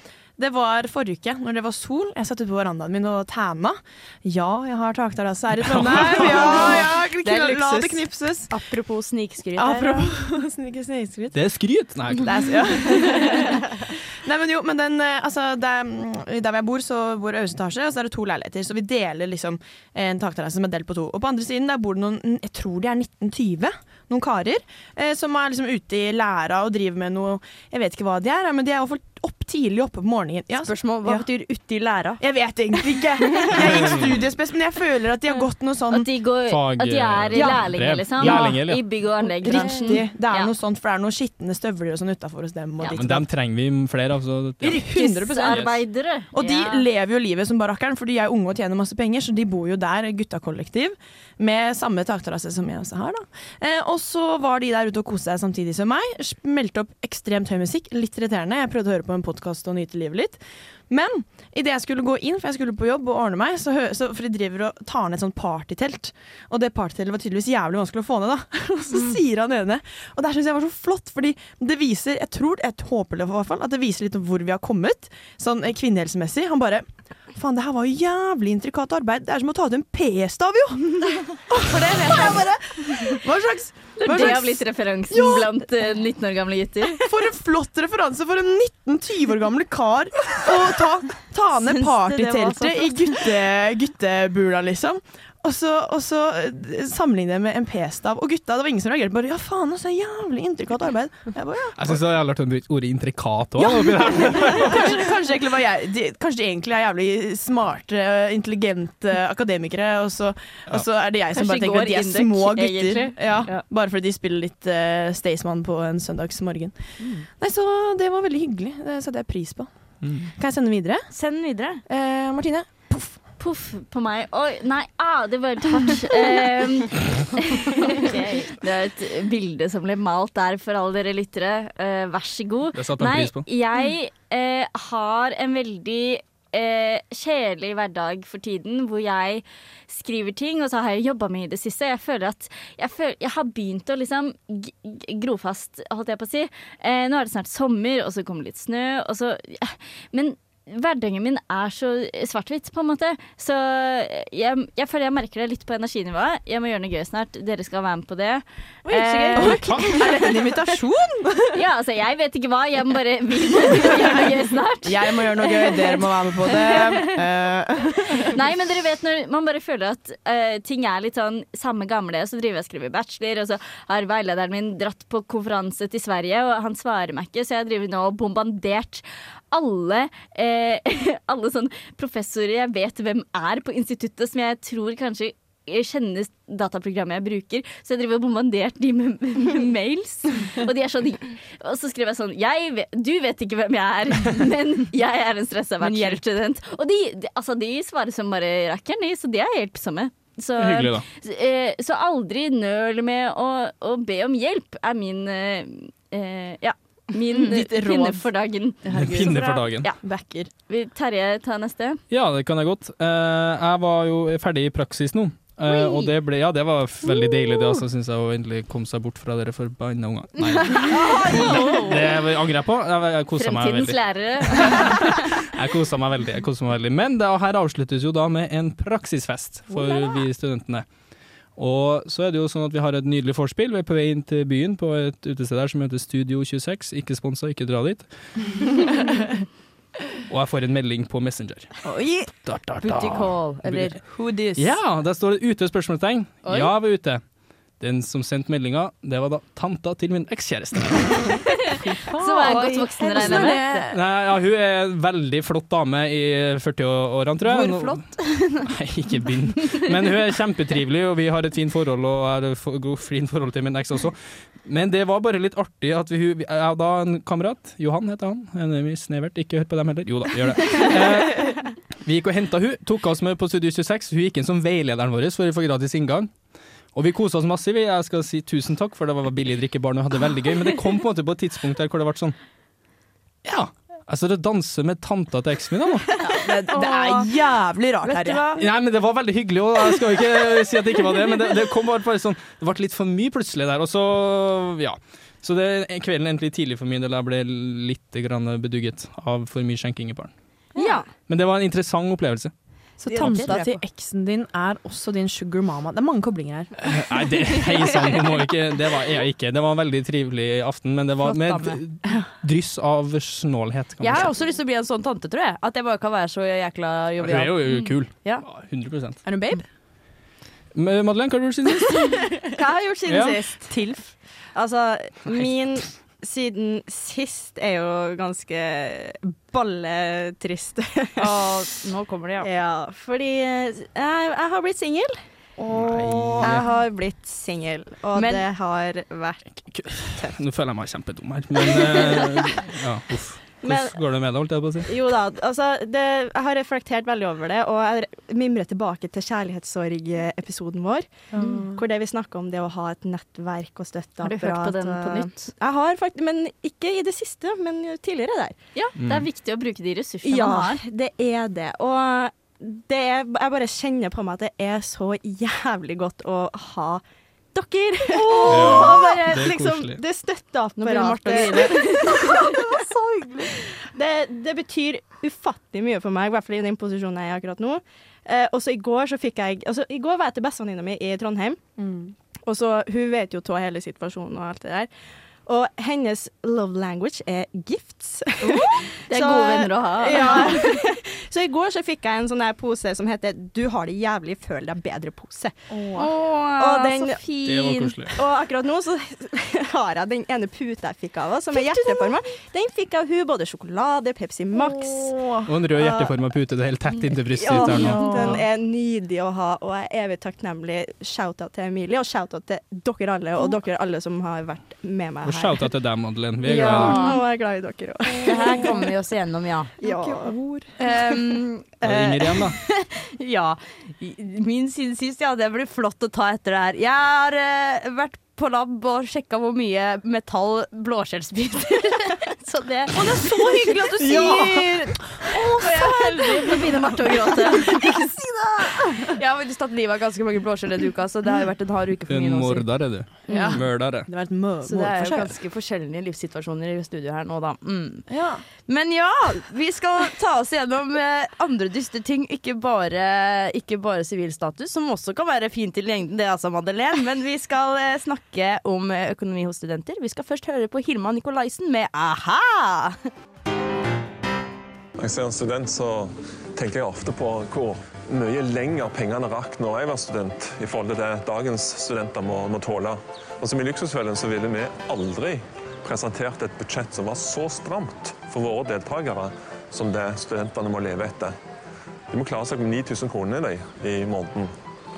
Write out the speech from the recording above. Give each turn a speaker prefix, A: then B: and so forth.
A: Det var forrige uke, når det var sol. Jeg satt ute på verandaen min og tæna. Ja, jeg har takterrasse her i Trondheim. Ja, ja,
B: Det er
A: La det knipses.
B: Apropos snikskryt.
A: Apropos snik snikskryt.
C: Det er skryt! Nei,
A: Det er, ja. Nei, men jo, men den, eh, altså, der, der jeg bor, så bor øverste etasje, og så er det to leiligheter. Så vi deler liksom en takterrasse som er delt på to. Og på andre siden der bor det noen, jeg tror de er 1920, noen karer, eh, som er liksom ute i læra og driver med noe Jeg vet ikke hva de er, men de er i hvert fall opp tidlig oppe på morgenen. Ja,
B: Spørsmål hva
A: Ja.
B: betyr uti læra?
A: jeg vet egentlig ikke. Jeg gikk studiespes, men jeg føler at de har gått noe sånn
D: At de, går,
C: Fag-
D: at de er
A: Ja.
D: lærlinger, liksom.
C: Lærlinger, ja.
D: I bygg- og anleggsbransjen.
A: Riktig. Det er
D: Ja.
A: noe sånt, for det er noen skitne støvler og sånn utafor hos dem. Og
D: Ja.
A: ditt
C: men dem trenger vi flere av. Så, ja.
D: Yrkesarbeidere.
A: Og de
D: Ja.
A: lever jo livet som barrakkeren, for de er unge og tjener masse penger, så de bor jo der, gutta kollektiv, med samme takterrasse som jeg også har, da. Eh, og så var de der ute og koste seg samtidig som meg. Meldte opp ekstremt høy musikk, litt irriterende. Jeg prøvde å høre på en podkast og nyte livet litt. Men idet jeg skulle gå inn, for jeg skulle på jobb og ordne meg, så, så for de driver og tar ned et sånt partytelt. Og det partyteltet var tydeligvis jævlig vanskelig å få ned, da. Og så sier han ene Og det syns jeg var så flott, fordi det viser, jeg tror, jeg håper det i hvert fall, at det viser litt om hvor vi har kommet, sånn eh, kvinnehelsemessig. Han bare Faen, det her var jo jævlig intrikat arbeid. Det er som å ta ut en P-stav, jo! For det vet jeg bare. Hva slags,
D: Det har blitt referansen blant eh, 19 år gamle gutter.
A: For en flott referanse for en 19-20 år gammel kar å ta, ta ned partyteltet i gutte, guttebula, liksom. Og så, og så sammenligner jeg med en P-stav. Og gutta, det var ingen som reagerte. Bare 'ja, faen, så jævlig intrikat arbeid'. Jeg bare, ja.
C: Jeg syns det er jævlig artig ordet intrikat òg.
A: kanskje, kanskje, egentlig jeg, de, kanskje de egentlig er jævlig smarte, intelligente akademikere, og så, og så er det jeg som
D: Kanskje
A: bare tenker at de er
D: indek,
A: små gutter. Ja,
D: Ja.
A: Bare fordi de spiller litt uh, Staysman på en søndagsmorgen. Nei, Så det var veldig hyggelig. Det satte jeg pris på.
C: Mm.
A: Kan jeg sende den videre?
B: Send den videre.
A: Eh, Martine?
D: Poff på meg. Oi, nei, ah, det var helt hardt. okay. det er et bilde som ble malt der for alle dere lyttere. Uh, vær så god.
C: Det satte jeg
D: Nei,
C: pris på.
D: jeg uh, har en veldig eh, kjedelig hverdag for tiden, hvor jeg skriver ting, og så har jeg jobba mye i det siste. Jeg føler at jeg, føler, jeg har begynt å liksom gro fast, holdt jeg på å si. Eh, nå er det snart sommer, og så kommer litt snø, og så Men hverdagen min er så svart-hvitt, på en måte. Så jeg, jeg føler jeg merker det litt på energinivået. Jeg må gjøre noe gøy snart. Dere skal være med på det.
A: Oi.
D: Eh.
A: Er dette en invitasjon?
D: ja, altså, jeg vet ikke hva. Jeg må bare vi må gjøre noe gøy snart.
A: Jeg må gjøre noe gøy, dere må være med på det. Eh,
D: Nei, men dere vet når man bare føler at uh, ting er litt sånn samme gamle, så driver jeg og skriver bachelor, og så har veilederen min dratt på konferanse til Sverige, og han svarer meg ikke, så jeg driver nå og bombardert alle, eh, alle sånn professorer jeg vet hvem er på instituttet, som jeg tror kanskje kjenner dataprogrammet jeg bruker, så jeg driver og bombardert de med, med mails. Og de er sånn Og så skriver jeg sånn jeg vet, Du vet ikke hvem jeg er, men jeg er en stressa bachelorstudent. Og de, de, altså, de svarer som bare rakkeren, de, så de er hjelpsomme. Så,
C: Hyggelig, da.
D: så, eh, så aldri nøl med å, å be om hjelp, er min eh, eh, Ja. Min pinne for dagen.
C: Pinne for dagen.
D: Ja.
A: Backer.
D: Vil Terje ta neste?
C: Ja, det kan jeg godt. Eh, jeg var jo ferdig i praksis nå. Uh, og det ble, ja, det var veldig deilig, det også, syns jeg, å endelig komme seg bort fra dere forbanna ungene. Nei, det, det angrer jeg på. Jeg, jeg kosa meg
D: Fremtidens
C: veldig.
D: lærere.
C: Jeg kosa meg veldig. Jeg kosa meg veldig. Men det her avsluttes jo da med en praksisfest for vi studentene. Og så er det jo sånn at vi har et nydelig vorspiel. Vi er på vei inn til byen på et utested der som heter Studio 26. Ikke sponsa, ikke dra dit. Og jeg får en melding på Messenger.
A: Oi!
C: Da, da, da.
B: Booty call, eller
A: Who this?
C: Ja, der står det ute spørsmålstegn. Ja, vi er ute. Den som sendte meldinga, det var da tanta til min ekskjæreste.
D: Som er godt voksen, regner jeg med.
C: Nei, ja, hun er en veldig flott dame i 40-årene, tror jeg.
B: Hvor
C: flott? Nei, ikke bind. Men hun er kjempetrivelig, og vi har et fint forhold, og jeg har et fint forhold til min eks også. Men det var bare litt artig at vi, jeg da en kamerat, Johan heter han, en er snevert, ikke hør på dem heller. Jo da, gjør det. Eh, vi gikk og henta hun, tok oss med på Studio 26. Hun gikk inn som veilederen vår for å få gratis inngang. Og vi kosa oss masse. Jeg skal si tusen takk, for det var billig drikkebarn og hadde det veldig gøy. Men det kom på en måte på et tidspunkt der hvor det ble sånn Ja, altså det danser med tanta til eksen min, da. nå.
A: Det, det er jævlig rart,
B: her, ja
A: Terje.
C: Nei, men det var veldig hyggelig, og jeg skal ikke si at det ikke var det, men det, det kom bare, bare sånn Det ble litt for mye plutselig der, og så Ja. Så det, kvelden endte litt tidlig for min del. Jeg ble litt grann bedugget av for mye skjenking i baren.
B: Ja.
C: Men det var en interessant opplevelse.
A: Så
B: Det
A: tanta til eksen din er også din sugar mama. Det er mange koblinger her.
C: Nei, det, hei sann, hun må ikke Det var jeg ikke. Det var en veldig trivelig aften, men det var med dryss av snålhet. Kan
B: Jeg har
C: si.
B: også lyst til å bli en sånn tante, tror jeg. At jeg bare kan være så jækla
C: Hun er jo kul.
B: Ja.
C: 100%
A: Er du en babe?
C: Madeleine, hva har du gjort siden sist?
E: Hva har jeg gjort siden
C: Ja.
E: sist?
A: Tilf.
E: Altså, min siden sist er jo ganske balletrist.
B: Og nå kommer det, ja.
E: ja, fordi eh, jeg, jeg har blitt singel. Jeg har blitt singel, og
B: Men-
E: det har vært
C: Nå føler jeg meg kjempedum her, men uh, ja, uff.
E: Men-
C: Hvordan går det med deg, holdt jeg på å si?
E: Jo da, altså det, jeg har reflektert veldig over det, og jeg mimrer tilbake til kjærlighetssorg-episoden vår, hvor det vi snakker om det å ha et nettverk og støtteapparat.
D: Har du hørt på den på nytt?
E: Jeg har faktisk, men ikke i det siste, men tidligere der.
D: Ja, det er viktig å bruke de ressursene man
E: Ja, det er det. Og det er, jeg bare kjenner på meg at det er så jævlig godt å ha dere. og bare
C: det
E: liksom. Det støtteapparatet Det var så hyggelig. Det, det betyr ufattelig mye for meg, i hvert fall i den posisjonen jeg er akkurat nå. Eh, også i går så fikk jeg Altså, i går var jeg til bestevenninna mi i Trondheim. Og så, Hun vet jo av hele situasjonen og alt det der. Og hennes love language er gifts.
D: Det er
E: Så-
D: gode venner å ha.
E: Ja. så i går så fikk jeg en sånn der pose som heter 'Du har det jævlig, føl deg bedre'-pose. Og den-
D: så fin.
C: Det var koselig.
E: Og akkurat nå så har jeg den ene puta jeg fikk av henne, som er hjerteforma. Den fikk av hun både sjokolade, Pepsi Max.
C: Og en rød hjerteforma pute, det er helt tett inntil brystet
E: Ja, den er nydelig å ha, og jeg er evig takknemlig. Shout-out til Emilie, og shout-out til dere alle, og dere alle som har vært med meg
C: Og
E: her.
C: shout-out til deg, Madeleine. Vi er
E: Ja,
C: glad i deg.
E: og jeg er glad i dere òg.
B: Det her kommer vi oss igjennom, ja.
E: Ja.
B: Um,
C: Er Inger igjen, da.
B: ja. Min siden sist, ja. Det blir flott å ta etter det her. Jeg har uh, vært på lab og sjekka hvor mye metall blåskjell spiser. Så det Og det er så hyggelig at du sier!
D: Nå begynner Marte å gråte.
B: Jeg har faktisk tatt livet av ganske mange blåskjell denne uka, så det har jo vært en hard uke for
C: En
B: min også.
C: morder er du.
B: Ja.
C: Mørdere.
A: Det var et mø
B: Så det er jo ganske forskjellige livssituasjoner i studio her nå, da. Mm.
A: Ja.
B: Men ja, vi skal ta oss gjennom eh, andre dystre ting, ikke bare, ikke bare sivilstatus, som også kan være fint i lengden, det altså, Madeleine. Men vi skal eh, snakke om eh, økonomi hos studenter. Vi skal først høre på Hilma Nikolaisen med a-ha!
F: Når jeg ser en student, så tenker jeg ofte på hvor mye lenger pengene rakk når jeg var student, i forhold til det dagens studenter må, må tåle. Og som i Luksusfellen så ville vi aldri presentert et budsjett som var så stramt for våre deltakere som det studentene må leve etter. De må klare seg med 9000 kroner i, måneden.